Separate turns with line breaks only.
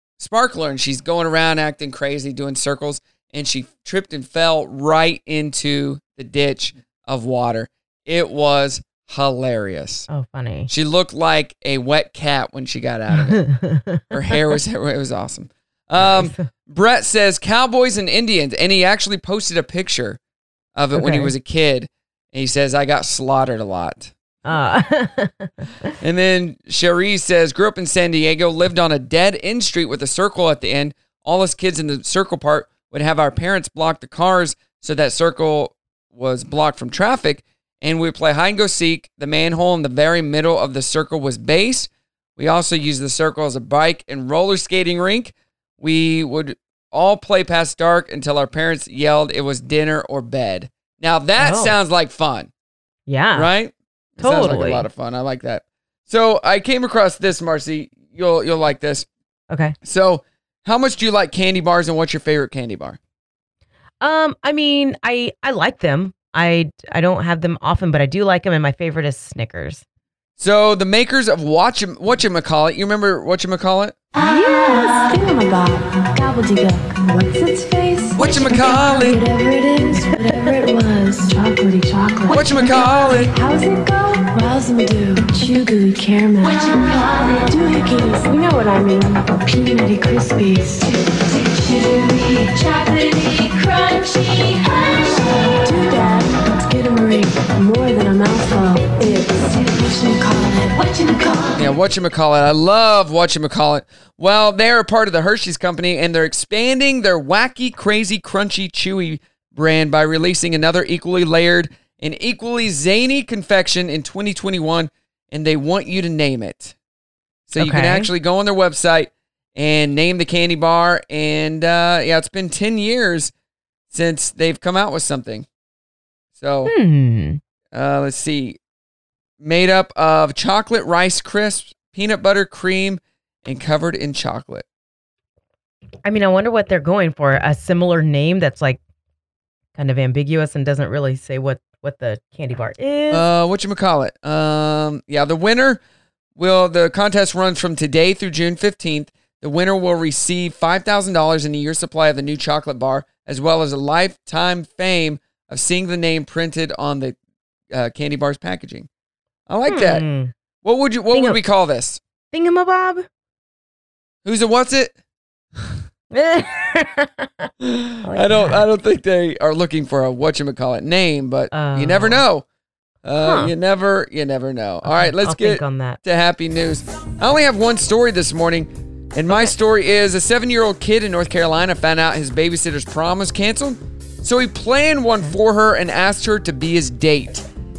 sparkler and she's going around acting crazy doing circles and she tripped and fell right into the ditch of water. It was hilarious.
Oh, funny.
She looked like a wet cat when she got out of it. Her hair was it was awesome. Um, Brett says Cowboys and Indians, and he actually posted a picture of it when he
Okay.
was a kid. And he says I got slaughtered a lot.
Uh,
And then Cherie says, grew up in San Diego, lived on a dead end street with a circle at the end. All us kids in the circle part would have our parents block the cars so that circle was blocked from traffic. And we'd play hide and go seek. The manhole in the very middle of the circle was base. We also used the circle as a bike and roller skating rink. We would all play past dark until our parents yelled it was dinner or bed. Now that
Oh.
sounds like fun,
yeah.
right? It sounds like
Totally.
a lot of fun. I like that. So I came across this, Marcy. You'll you'll like this.
Okay.
So how much do you like candy bars and what's your favorite candy bar?
Um, I mean, I I like them. I I don't have them often, but I do like them, and my favorite is Snickers.
So the makers of Watch What You Call It, you remember What You Call It?
Yes, thingamabob, gobbledygook. What's its face?
What you call it?
Whatever it is, whatever it was, chocolatey chocolate.
What you call it?
How's it go? Wowzamadoo, chew gooey caramel. What you call it? Doohickeys, you know what I mean. Peanutty crispies. Chewy, chocolatey, crunchy, Do that. Let's get a ring. More than a mouthful. It's what you call it. What you call it?
Yeah, What You Call It. I love What You Call It. Well, they're a part of the Hershey's company and they're expanding their wacky, crazy, crunchy, chewy brand by releasing another equally layered and equally zany confection in 2021 and they want you to name it. So you can
Okay.
actually go on their website and name the candy bar. And uh, yeah, it's been 10 years since they've come out with something. So
Hmm.
uh, let's see. Made up of chocolate rice crisps, peanut butter cream, and covered in chocolate.
I mean, I wonder what they're going for. A similar name that's like kind of ambiguous and doesn't really say what what the candy bar is.
Uh, what you call it? Um, yeah, the winner will the contest runs from today through June fifteenth. The winner will receive five thousand dollars in a year's supply of the new chocolate bar, as well as a lifetime fame of seeing the name printed on the uh, candy bar's packaging. I like that.
Hmm.
What would you? What
Think
would
of-
we call this?
Thingamabob.
Who's a what's it? I
like
don't.
that.
I don't think they are looking for a what you call it name, but you never
Oh.
know. Uh,
Huh.
You never. You never know. All right, let's
I'll
get
think on that.
to happy news. I only have one story this morning, and my story is a seven-year-old kid in North Carolina found out his babysitter's prom was canceled, so he planned one for her and asked her to be his date.